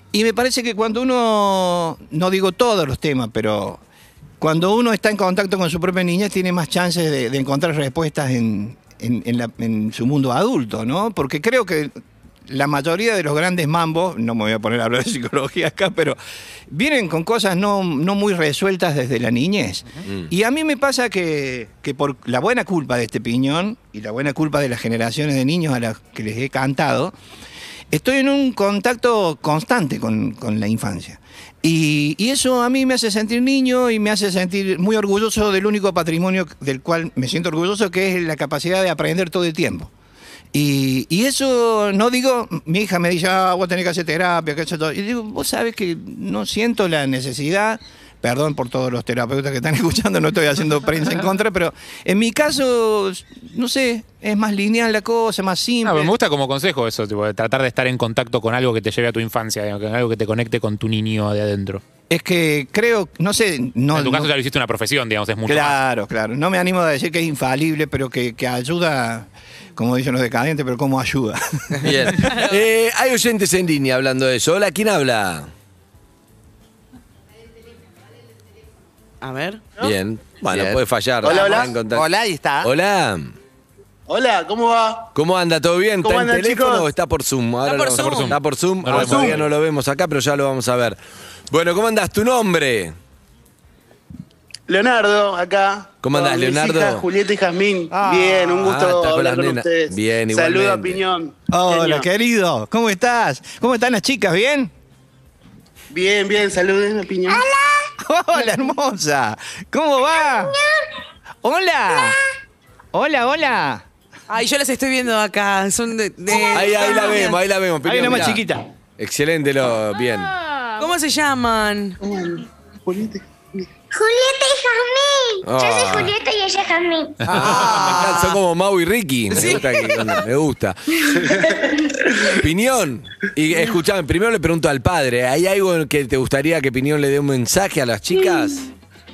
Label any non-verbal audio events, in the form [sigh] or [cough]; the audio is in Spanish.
Y me parece que cuando uno, no digo todos los temas, pero cuando uno está en contacto con su propia niñez, tiene más chances de, de encontrar respuestas en, en- en la- en su mundo adulto, ¿no? Porque creo que la mayoría de los grandes mambos, no me voy a poner a hablar de psicología acá, pero vienen con cosas no, no muy resueltas desde la niñez. Y a mí me pasa que, que por la buena culpa de este piñón y la buena culpa de las generaciones de niños a las que les he cantado, estoy en un contacto constante con, con la infancia. Y, y eso a mí me hace sentir niño y me hace sentir muy orgulloso del único patrimonio del cual me siento orgulloso, que es la capacidad de aprender todo el tiempo. Y, y eso no digo, mi hija me dice, ah, vos tenés que hacer terapia, que eso todo. Y digo, vos sabés que no siento la necesidad, perdón por todos los terapeutas que están [laughs] escuchando, no estoy haciendo prensa en contra, pero en mi caso, no sé, es más lineal la cosa, más Ah, simple. me gusta como consejo eso, tipo, de tratar de estar en contacto con algo que te lleve a tu infancia, digamos, con algo que te conecte con tu niño de adentro. Es que creo, no sé, no. en tu caso no- ya lo hiciste una profesión, digamos, es mucho más. claro, claro. No me animo a decir que es infalible, pero que, que ayuda, como dicen los decadentes, pero como ayuda. [laughs] Bien. Eh, hay oyentes en línea hablando de eso. Hola, ¿quién habla? A ver. Bien. Bueno, Bien. puede fallar. Hola, hola. Está en contacto. Hola, ahí está. Hola. Hola, ¿cómo va? ¿Cómo anda? ¿Todo bien? ¿Cómo ¿Está en andan, teléfono chicos? o está por Zoom? Ahora Está por lo- Zoom. Está por Zoom. No lo Ah, vemos. todavía no lo vemos acá, pero ya lo vamos a ver. Bueno, ¿cómo andas? ¿Tu nombre? Eh, Leonardo, acá. ¿Cómo andás, Con mis Leonardo? hijas Julieta y Jazmín. Bien, un Ah, gusto estás con las hablar con nenas. ustedes. Bien, Saludo a igualmente. Piñón. Hola, Genio. querido. ¿Cómo estás? ¿Cómo están las chicas? ¿Bien? [laughs] Bien, bien, saluden a Piñón. Hola, hermosa. ¿Cómo va? Hola. Hola, hola. Ay, yo las estoy viendo acá. Son de. de- Ahí, ahí la vemos, ahí la vemos. Hay una Piñón, más mirá. chiquita. Excelente, lo, bien. ¿Cómo se llaman? Julieta. Julieta y Jazmín. Yo Ah. soy Julieta y ella es Jazmín. [laughs] Ah, Son como Mau y Ricky. Me gusta. que- me gusta. Piñón. Y escuchame, primero le pregunto al padre. ¿Hay algo en que te gustaría que Piñón le dé un mensaje a las chicas?